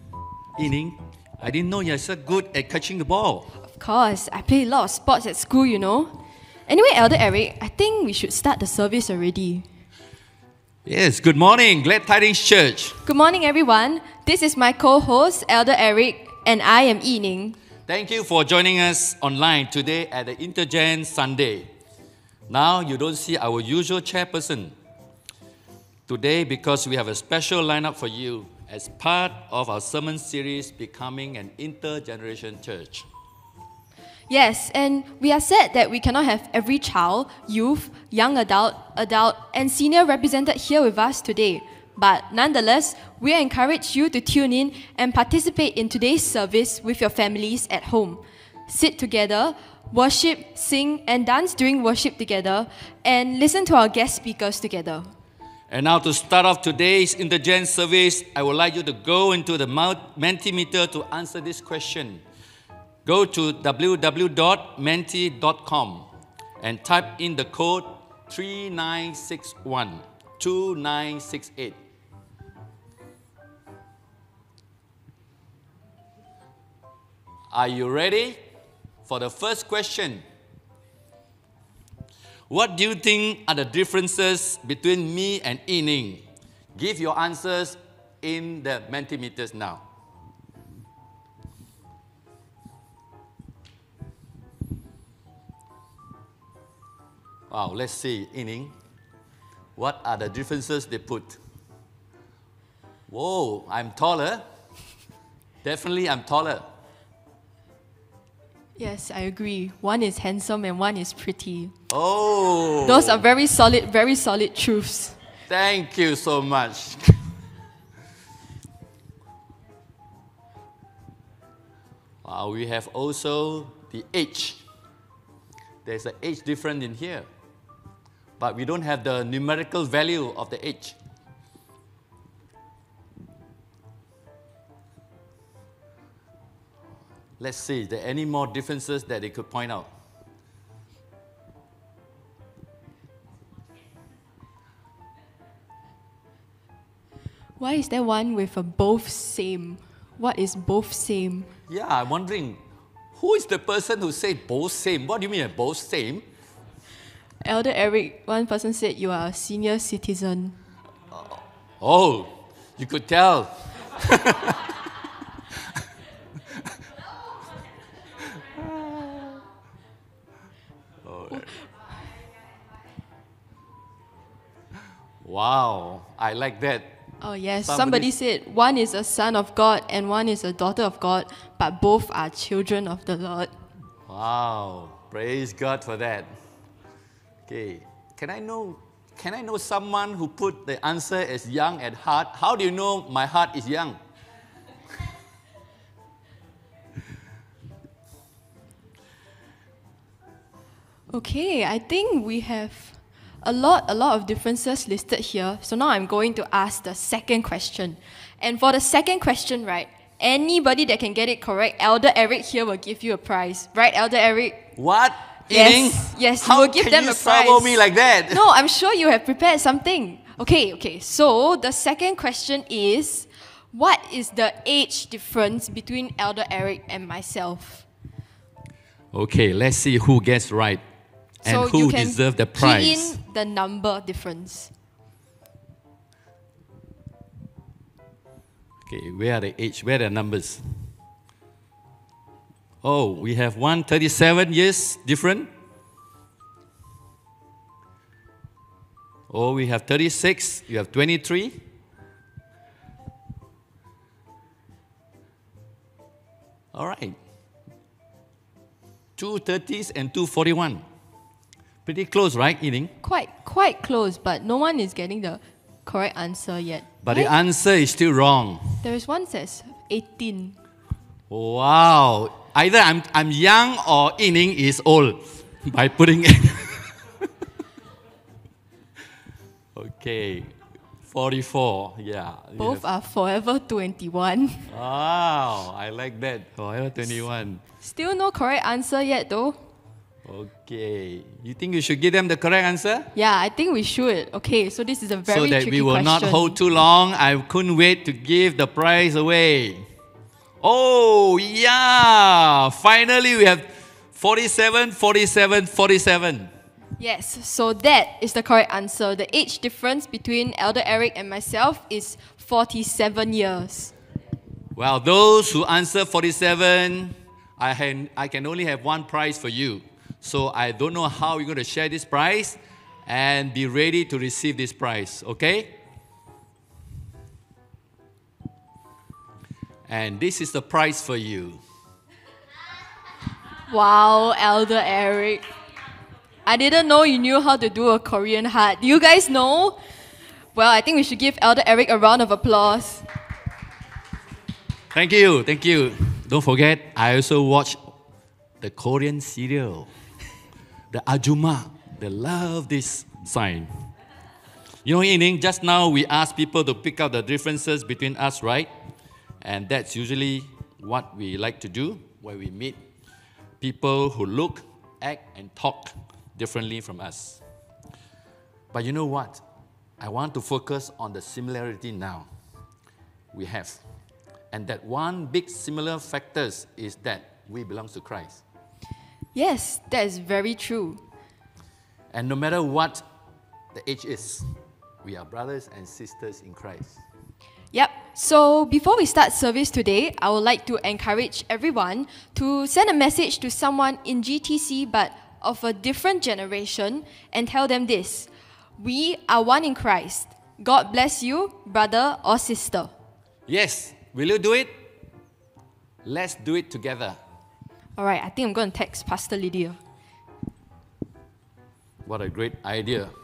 Yining, I didn't know you're so good at catching the ball. Of course, I play a lot of sports at school, you know. Anyway, Elder Eric, I think we should start the service already. Yes, good morning, Glad Tidings Church. Good morning, everyone. This is my co host, Elder Eric, and I am Yining. Thank you for joining us online today at the Intergen Sunday. Now you don't see our usual chairperson. Today, because we have a special lineup for you as part of our sermon series, Becoming an Intergeneration Church. Yes, and we are sad that we cannot have every child, youth, young adult, adult, and senior represented here with us today. But nonetheless, we encourage you to tune in and participate in today's service with your families at home. Sit together, worship, sing, and dance during worship together, and listen to our guest speakers together. And now, to start off today's Intergen service, I would like you to go into the Mentimeter to answer this question. Go to www.menti.com and type in the code 3961 2968. Are you ready for the first question? What do you think are the differences between me and Yining? Give your answers in the Mentimeters now. Wow, let's see, Yining. What are the differences they put? Whoa, I'm taller. Definitely, I'm taller. Yes, I agree. One is handsome and one is pretty. Oh, Those are very solid, very solid truths. Thank you so much. wow, we have also the age. There's an age difference in here, but we don't have the numerical value of the age. Let's see, is there any more differences that they could point out? Why is there one with a both same? What is both same? Yeah, I'm wondering, who is the person who said both same? What do you mean both same? Elder Eric, one person said you are a senior citizen. Oh, you could tell. Wow, I like that. Oh, yes. Somebody- Somebody said one is a son of God and one is a daughter of God, but both are children of the Lord. Wow, praise God for that. Okay, can I know? Can I know someone who put the answer as young at heart? How do you know my heart is young? Okay, I think we have a lot, a lot of differences listed here. So now I'm going to ask the second question. And for the second question, right, anybody that can get it correct, Elder Eric here will give you a prize. Right, Elder Eric? What? Yes, Yining? yes, you How will give can them you a salvo prize. me like that? No, I'm sure you have prepared something. Okay, okay. So the second question is what is the age difference between Elder Eric and myself? Okay, let's see who gets right and so who you can deserve the prize. in the number difference. Okay, where are the age? Where are the numbers? Oh, we have one 37 years different. Oh, we have 36. You have 23. All right. Two 30s and two 41. Pretty close, right, Yining? Quite quite close, but no one is getting the correct answer yet. But the answer is still wrong. there is one says 18. Wow. Either I'm, I'm young or Yining is old by putting it. okay. 44. Yeah. Both are forever 21. Wow. I like that. Forever 21. Still no correct answer yet, though. Okay. You think you should give them the correct answer? Yeah, I think we should. Okay, so this is a very so that we will question. not hold too long. I couldn't wait to give the prize away. Oh, yeah. Finally, we have 47, 47, 47. Yes, so that is the correct answer. The age difference between Elder Eric and myself is 47 years. Well, those who answer 47, I, can I can only have one prize for you. So I don't know how you're going to share this prize and be ready to receive this prize, okay? And this is the prize for you. Wow, Elder Eric. I didn't know you knew how to do a Korean heart. Do you guys know? Well, I think we should give Elder Eric a round of applause. Thank you, thank you. Don't forget, I also watch the Korean serial, the Ajuma. They love this sign. You know, Yining, just now we asked people to pick out the differences between us, right? And that's usually what we like to do when we meet people who look, act, and talk differently from us. But you know what? I want to focus on the similarity now we have. And that one big similar factors is that we belong to Christ. Yes, that is very true. And no matter what the age is, we are brothers and sisters in Christ. Yep. So before we start service today, I would like to encourage everyone to send a message to someone in GTC but of a different generation and tell them this We are one in Christ. God bless you, brother or sister. Yes, will you do it? Let's do it together. All right, I think I'm going to text Pastor Lydia. What a great idea.